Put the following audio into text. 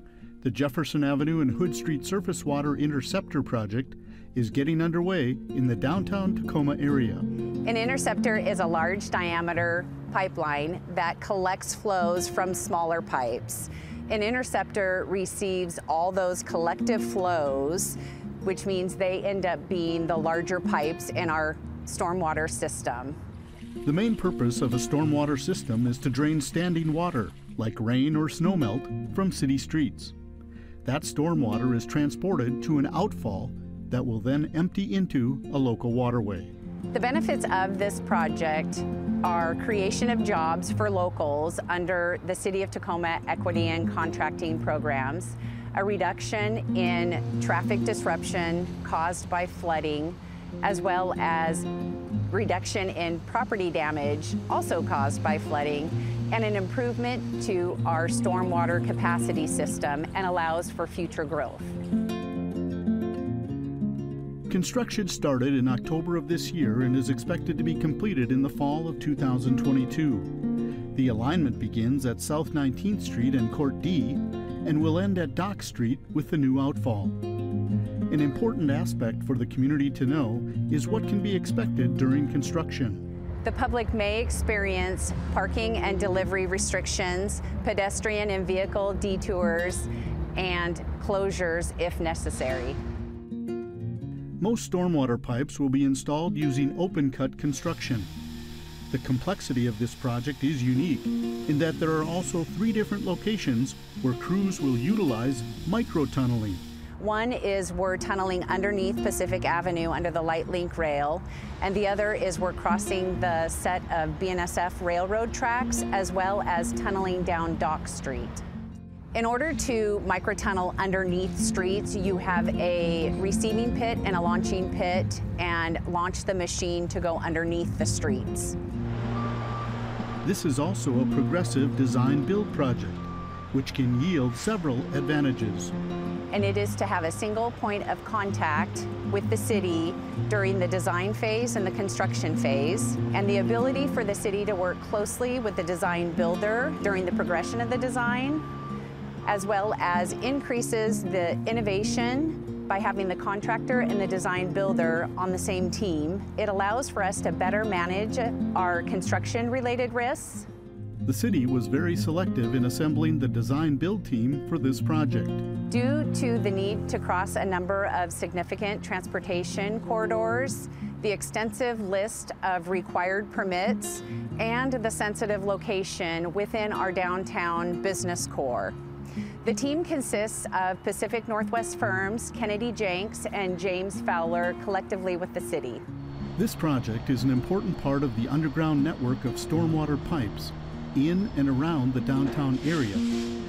The Jefferson Avenue and Hood Street Surface Water Interceptor project is getting underway in the downtown Tacoma area. An interceptor is a large diameter pipeline that collects flows from smaller pipes. An interceptor receives all those collective flows which means they end up being the larger pipes in our stormwater system. The main purpose of a stormwater system is to drain standing water, like rain or snowmelt, from city streets. That stormwater is transported to an outfall that will then empty into a local waterway. The benefits of this project are creation of jobs for locals under the City of Tacoma Equity and Contracting programs, a reduction in traffic disruption caused by flooding, as well as reduction in property damage also caused by flooding, and an improvement to our stormwater capacity system and allows for future growth. Construction started in October of this year and is expected to be completed in the fall of 2022. The alignment begins at South 19th Street and Court D and will end at Dock Street with the new outfall. An important aspect for the community to know is what can be expected during construction. The public may experience parking and delivery restrictions, pedestrian and vehicle detours, and closures if necessary. Most stormwater pipes will be installed using open cut construction. The complexity of this project is unique in that there are also three different locations where crews will utilize micro-tunneling. One is we're tunneling underneath Pacific Avenue under the Light Link rail, and the other is we're crossing the set of BNSF railroad tracks as well as tunneling down Dock Street. In order to microtunnel underneath streets, you have a receiving pit and a launching pit and launch the machine to go underneath the streets. This is also a progressive design build project, which can yield several advantages. And it is to have a single point of contact with the city during the design phase and the construction phase, and the ability for the city to work closely with the design builder during the progression of the design, as well as increases the innovation by having the contractor and the design builder on the same team. It allows for us to better manage our construction related risks. The city was very selective in assembling the design build team for this project. Due to the need to cross a number of significant transportation corridors, the extensive list of required permits, and the sensitive location within our downtown business core. The team consists of Pacific Northwest firms, Kennedy Jenks, and James Fowler, collectively with the city. This project is an important part of the underground network of stormwater pipes in and around the downtown area